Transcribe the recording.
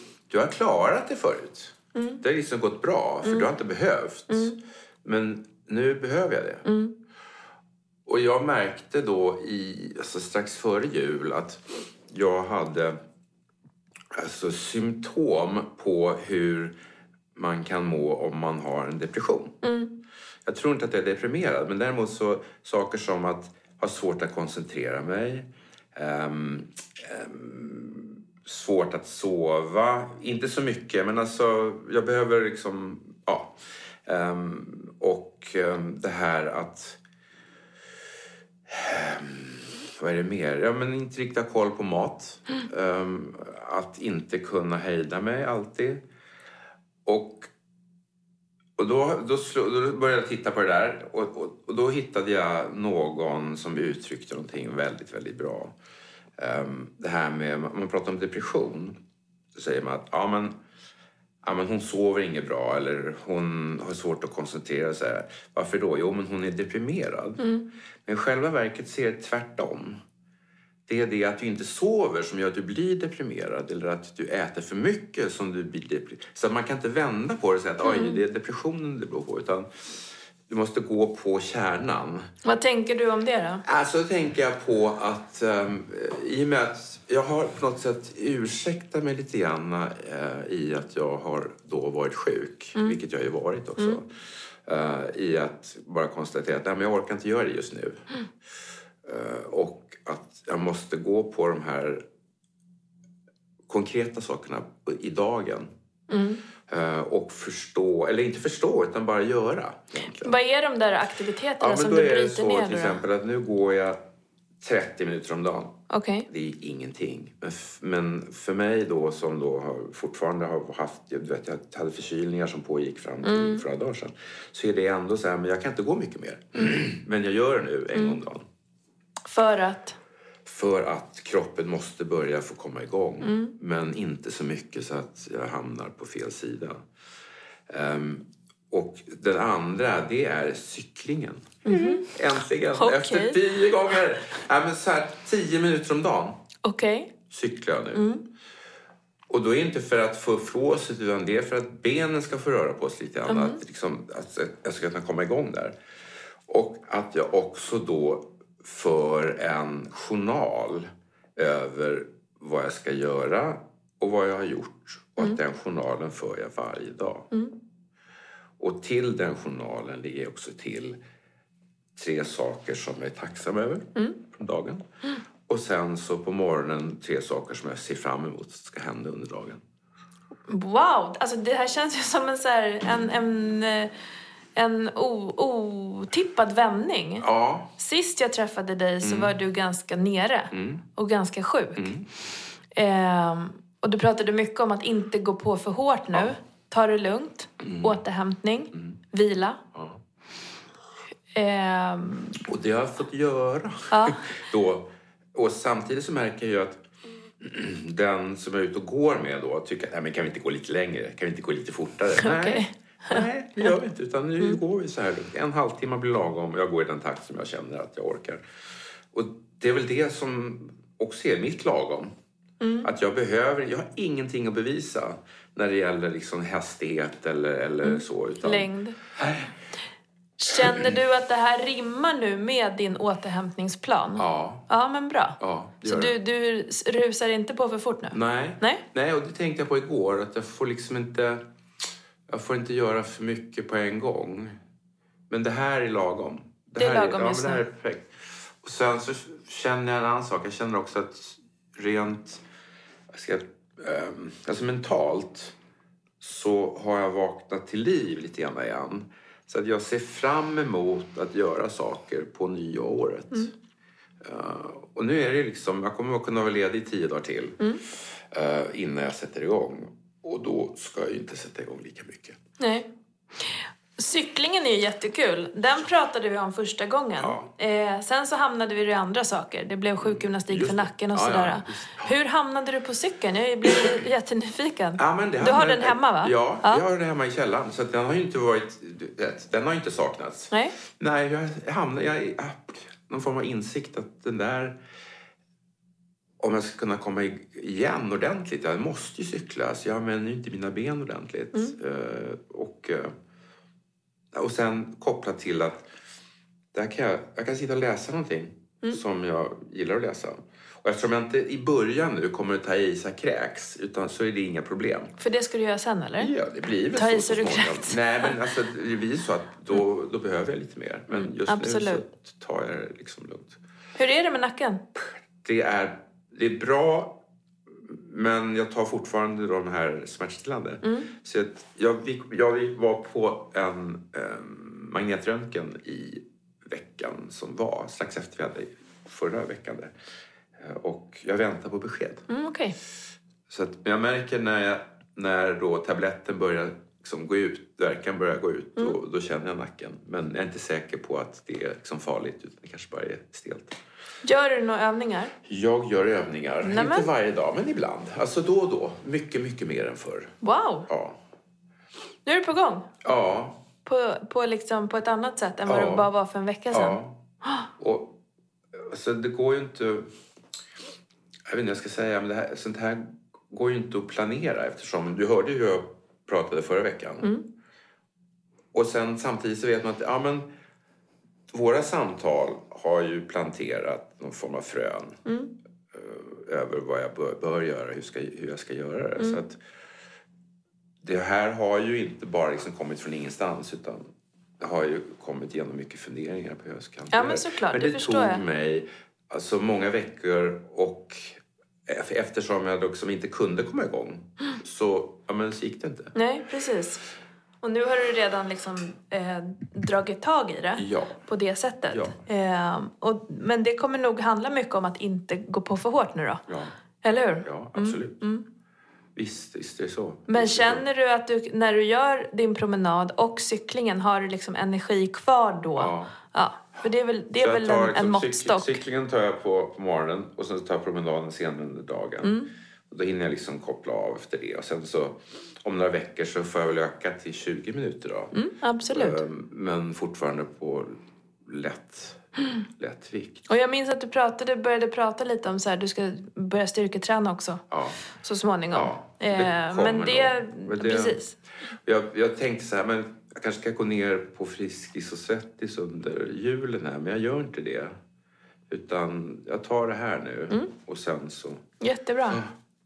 du har klarat det förut. Mm. Det har liksom gått bra, för du har inte behövt. Men nu behöver jag det. Mm. Och jag märkte då i, alltså strax före jul att jag hade alltså, symptom på hur man kan må om man har en depression. Mm. Jag tror inte att jag är deprimerad, men däremot så saker som att ha svårt att koncentrera mig, ehm, ehm, svårt att sova, inte så mycket, men alltså jag behöver liksom, ja. Ehm, och ehm, det här att ehm, vad är det mer? Ja, men inte riktigt ha koll på mat. Ehm, att inte kunna hejda mig alltid. Och, och då, då, slå, då började jag titta på det där och, och, och då hittade jag någon som uttryckte någonting väldigt, väldigt bra. Ehm, det här med, om man pratar om depression, så säger man att ja, men, ja, men hon sover inget bra eller hon har svårt att koncentrera sig. Varför då? Jo, men hon är deprimerad. Men i själva verket så är det tvärtom. Det är det att du inte sover som gör att du blir deprimerad eller att du äter för mycket som du blir deprimerad. Så att man kan inte vända på det och säga att oj, det är depressionen det beror på. Utan du måste gå på kärnan. Vad tänker du om det då? Alltså tänker jag på att ehm, i och med att jag har på något sätt ursäktat mig lite grann eh, i att jag har då varit sjuk, vilket jag ju varit också. eh, I att bara konstatera att Nej, men jag orkar inte göra det just nu. Eh, och att jag måste gå på de här konkreta sakerna i dagen. eh, och förstå, eller inte förstå, utan bara göra. egentligen. Vad är de där aktiviteterna Ja, men som då du är det Alltså, bryter så ner? till då? exempel att nu går jag 30 minuter om dagen. Okej. Det är ingenting. Men, f- men för mig då som då har, fortfarande har haft, jag vet jag hade förkylningar som pågick fram till för några dagar sedan. Så är det ändå så här, men jag kan inte gå mycket mer. Men jag gör det nu en gång om dagen. För att? För att kroppen måste börja få komma igång. Men inte så mycket så att jag hamnar på fel sida. Ehm, och den andra, det är cyklingen. Äntligen! Okej. Efter tio gånger! Ja, men så här, tio minuter om dagen Okej. cyklar jag nu. Och då är det inte för att få flåset utan det är för att benen ska få röra på sig lite grann. Att, liksom, att jag ska kunna komma igång där. Och att jag också då för en journal över vad jag ska göra och vad jag har gjort. Och att den journalen för jag varje dag. Och till den journalen ligger också till tre saker som jag är tacksam över från dagen. Och sen så på morgonen tre saker som jag ser fram emot ska hända under dagen. Wow! Alltså det här känns ju som en, så här, en, en, eh, en o, otippad vändning. Ja, Sist jag träffade dig så Mm. var du ganska nere och ganska sjuk. Ehm, och du pratade mycket om att inte gå på för hårt nu. Ta det lugnt. Återhämtning. Vila. Mm. ja. Ehm, Och det har jag fått göra. ja. Då. Och samtidigt så märker jag ju att den som jag är ute och går med då tycker att "Nej, men kan vi inte gå lite längre? Kan vi inte gå lite fortare? Okej. Mm. Nej, nej det gör vi inte. Utan nu går vi så här. lugnt. En halvtimme blir lagom och jag går i den takt som jag känner att jag orkar. Och det är väl det som också är mitt lagom. Mm. Att jag behöver, jag har ingenting att bevisa när det gäller liksom hastighet eller, eller Mm. så. Utan, Längd. Äh. Känner du att det här rimmar nu med din återhämtningsplan? Ja, Ja, men bra. ja det Så gör du, jag. du rusar inte på för fort nu? Nej. Nej? Nej, och det tänkte jag på igår. Att jag får liksom inte... Jag får inte göra för mycket på en gång. Men det här är lagom. Det är här lagom ja, just men det här nu. är perfekt. Och sen så känner jag en annan sak. Jag känner också att rent... Jag ska, ehm, alltså mentalt så har jag vaknat till liv lite grann igen. Så att jag ser fram emot att göra saker på nyåret. Mm. Eh, och nu är det liksom, jag kommer att kunna vara ledig i tio dagar till Mm. eh, innan jag sätter igång. Och då ska jag ju inte sätta igång lika mycket. Nej. Cyklingen är ju jättekul. Den pratade vi om första gången. Ja. Eh, sen så hamnade vi i andra saker. Det blev sjukgymnastik Just för det. nacken och Ja, ja, sådär. just Hur hamnade du på cykeln? Jag blev jättenyfiken. Ja, men det du har hamnar- den hemma va? Ja, jag har den hemma i källaren. Så att den har ju inte varit, du vet, den har ju inte saknats. Nej? Nej, jag hamnar jag, i- ah, någon form av insikt att den där... Om jag ska kunna komma i- igen ordentligt, jag måste ju cykla. Så jag använder ju inte mina ben ordentligt. Mm. Eh, och, eh, och sen kopplat till att där kan jag, jag kan sitta och läsa någonting Mm. som jag gillar att läsa. Och eftersom jag inte i början nu kommer att ta i så jag kräks, utan så är det inga problem. För det ska du göra sen eller? Ja, det blir väl Ta så i så du småningom. kräks. Nej, men alltså, det blir så att då, då behöver jag lite mer. Men just nu absolut. så tar jag det liksom lugnt. Hur är det med nacken? Det är, det är bra, men jag tar fortfarande de här smärtstillande. Mm. Så att jag, fick, jag var på en eh, magnetröntgen i veckan som var, strax efter vi hade förra veckan. Där. Eh, Och jag väntar på besked. Mm, Okej. Så att, men jag märker när, jag, när då tabletten börjar liksom gå ut, verkan börjar gå ut, då, då känner jag nacken. Men jag är inte säker på att det är liksom farligt, utan det kanske bara är stelt. Gör du några övningar? Jag gör övningar, Nämen. inte varje dag, men ibland. Alltså då och då. Mycket, mycket mer än förr. Wow! Ja. Nu är du på gång. Ja. På, på, liksom, på ett annat sätt än vad Ja. du bara var för en vecka sedan. ja. Och, alltså det går ju inte... Jag vet inte vad jag ska säga, men det här, sånt här går ju inte att planera eftersom du hörde ju hur jag pratade förra veckan. Och sen samtidigt så vet man att ja, men, våra samtal har ju planterat någon form av frön Mm. eh, över vad jag bör, bör göra, hur, ska, hur jag ska göra det. Mm. Så att, det här har ju inte bara liksom kommit från ingenstans utan det har ju kommit genom mycket funderingar på hur jag ska hantera men såklart, Men det det, förstår tog jag. mig alltså, många Mm. veckor och e- eftersom jag liksom inte kunde komma igång så Ja, men så gick det inte. Nej, precis. Och nu har du redan liksom, eh, dragit tag i det Ja. på det sättet. Ja. Eh, och, men det kommer nog handla mycket om att inte gå på för hårt nu då. Ja, Eller hur? ja absolut. Visst, visst det är så. Mm, Men Visst är det så. känner du att du, när du gör din promenad och cyklingen, har du liksom energi kvar då? Ja. Ja, för det är väl, det är Så jag väl tar en, liksom en cyk- måttstock? cyklingen tar jag på, på morgonen och sen tar jag promenaden senare under dagen. Mm. Och då hinner jag liksom koppla av efter det. Och sen så om några veckor så får jag väl öka till 20 minuter då. Mm, absolut. Ehm, Men fortfarande på lätt, lätt vikt. Och jag minns att du pratade, började prata lite om så här, du ska börja styrketräna också Ja. så småningom. Ja, det Eh, kommer men, det, nog. Men det- Precis. Jag, jag tänkte så här, men jag kanske ska gå ner på Friskis och Svettis under julen här. Men jag gör inte det. Utan jag tar det här nu. Och sen så... Jättebra.